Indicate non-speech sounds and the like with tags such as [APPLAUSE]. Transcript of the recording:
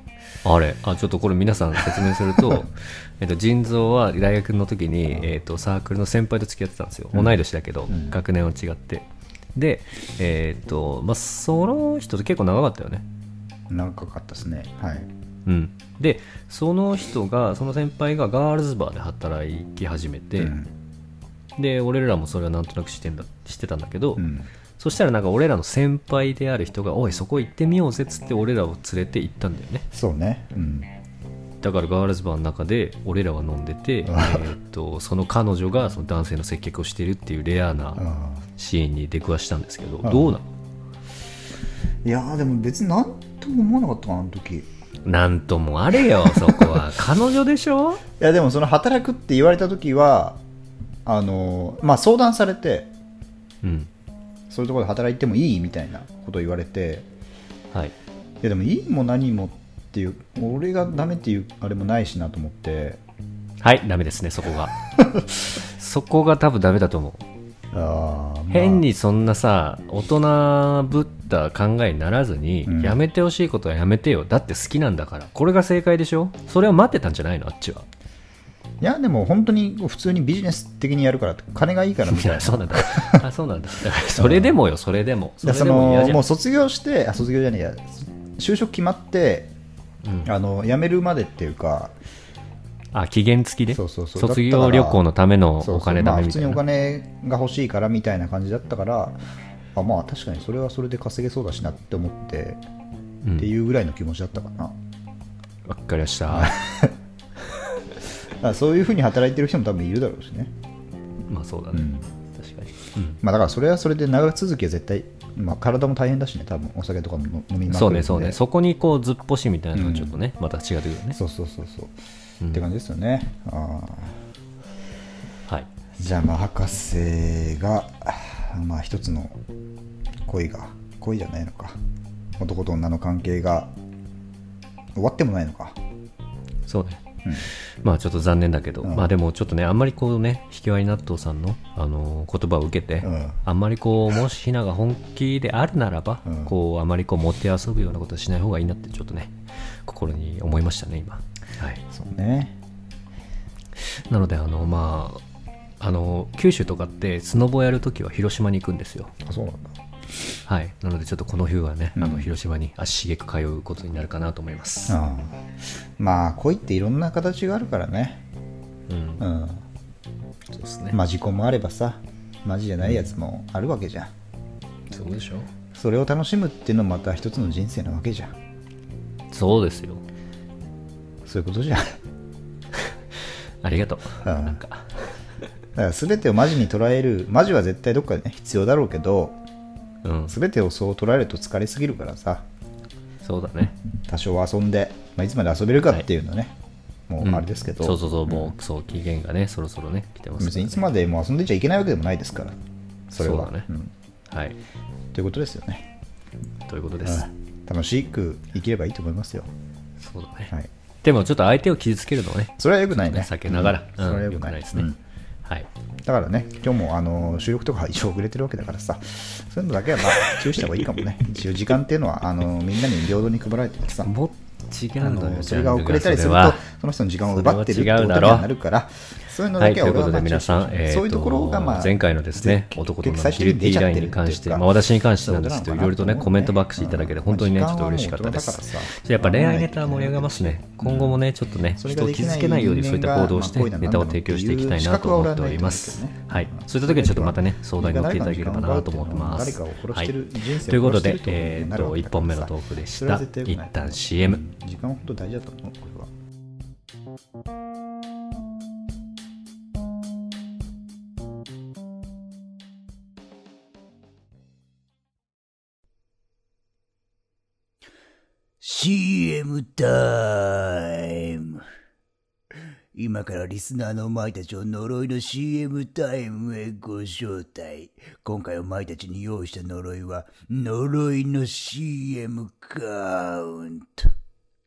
あれあちょっとこれ皆さん説明する [LAUGHS] とえっと腎臓は大学の時に、えっとサークルの先輩と付き合ってたんですよ、同い年だけど、ん学年は違ってでえっとまあその人と結構長かったよね長かったですね。はい。うん、でその人がその先輩がガールズバーで働き始めて、うんで俺らもそれはなんとなくしてんだしてたんだけど、うんそしたらなんか俺らの先輩である人が「おいそこ行ってみようぜ」っつって俺らを連れて行ったんだよねそうね。うん。だからガールズバーの中で俺らは飲んでてえーっとその彼女がその男性の接客をしてるっていうレアなあーシーンに出くわしたんですけどあどうなのいやーでも別になんとも思わなかったかな、あの時。いなんともあ [LAUGHS] れよそこは彼女でしょや、でもその働くって言われた時は、あのーまあ相談されて、うんそういうところで働いてもいいみたいなことを言われて、はいいやでもいいも何もっていう、俺がダメっていうあれもないしなと思って、はいダメですねそこ [LAUGHS] がそこが多分ダメだと思うあーまあ変にそんなさ大人ぶった考えにならずに、うんやめてほしいことはやめてよだって好きなんだからこれが正解でしょそれを待ってたんじゃないのあっちはいやでも本当に普通にビジネス的にやるからって金がいいからみいたいなや [LAUGHS] そうなん [LAUGHS] だあそうなんだだからそれでもよそれでもそだれからそでも嫌のじゃんもう卒業してあ卒業じゃねえや就職決まってうんあの辞めるまでっていうかあ期限付きでそうそうそう卒業旅行のためのお金だだまあめ普みた通いになお金が欲しいからみたいな感じだったからあまあ確かにそれはそれで稼げそうだしなって思って、うんっていうぐらいの気持ちだったかなわかりましただからそういうふうに働いてる人も多分いるだろうしね、まあそうだうね、ん確かに、うんまあ、だからそれはそれで長続きは絶対、まあ、体も大変だしね多分お酒とかも飲飲みまくそるうんでねそうねそこにこうずっぽしみたいなのがちょっとね、また違ってくるよねそうそうそうそう、うんって感じですよねあーはいじゃあまあ博士がまあ一つの恋が恋じゃないのか男と女の関係が終わってもないのかそうね、まあちょっと残念だけど、うんまあでもちょっとねあんまりこうね引き割り納豆さんの、あのー言葉を受けて、うんあんまりこうもしひなが本気であるならば、うんこうあまりこう持って遊ぶようなことはしない方がいいなってちょっとね心に思いましたね今はいそうねなのであのまああの九州とかってスノボやるときは広島に行くんですよあそうなんだはいなのでちょっとこの冬はね、うんあの広島に足しげく通うことになるかなと思います、あーまあ恋っていろんな形があるからねうんうんそうですね、マジコンもあればさマジじゃないやつもあるわけじゃんそうでしょそれを楽しむっていうのもまた一つの人生なわけじゃんそうですよそういうことじゃんありがとううん [LAUGHS] なんかだから全てをマジに捉えるマジは絶対どっかでね必要だろうけどうん全てをそう捉えると疲れすぎるからさそうだね。多少は遊んで、まあ、いつまで遊べるかっていうのね、うもうんあれですけど、そうそうそう、もう、そう、期限がね、そろそろね、来てます別からにいつまでも遊んでちゃいけないわけでもないですからそれはそうだねんはい。ということですよね、ということです。うん楽しく生きればいいと思いますよ、そうだね。はい、でも、ちょっと相手を傷つけるのはね、それはよくないねね避けながら、うんそれはうよん、くよくない,、ないですね。うんはい。だからね今日もあの収録とか一応遅れてるわけだからさそういうのだけはまあ注意した方がいいかもね一応時間っていうのはあのみんなに平等に配られててさも、違うあのよ、のそれが遅れたりするジャンルがとそれはその人の時間を奪ってるそってれこは違とにうはだろなるからそういうのはだい、けといはう俺こはとまあで皆さん、えーそういうところがまあ前回のですね、男と女結局の最ギ終的ルにティ出ーちゃラっイてンるっていうにか関して、まあ私に関してなんですけど、いろいろとね、コメントバックしていただけて、本当にね、ちょっと嬉しかったです。ちょっとやっぱ恋愛ネタは盛り上がりますね。今後もね、ちょっとね、それ人がをでき傷ないつけないようにそういった行動をして、人間がネタを提供していきたいなと思っておりますまあ恋だ。なはんいだっていう。そういった時はちょっとまたね、相談に乗っていただければなと思ってます。誰かを殺はしい。てとる人生いうをこ殺とでしてる、とえーっと、1本目のトークでしそれはた。絶対良く一ない旦 CM。時間は本当大事だと思うこれは今からリスナーのお前たちを呪いの CM タイムへご招待。今回お前たちに用意した呪いは、呪いの CM カウント。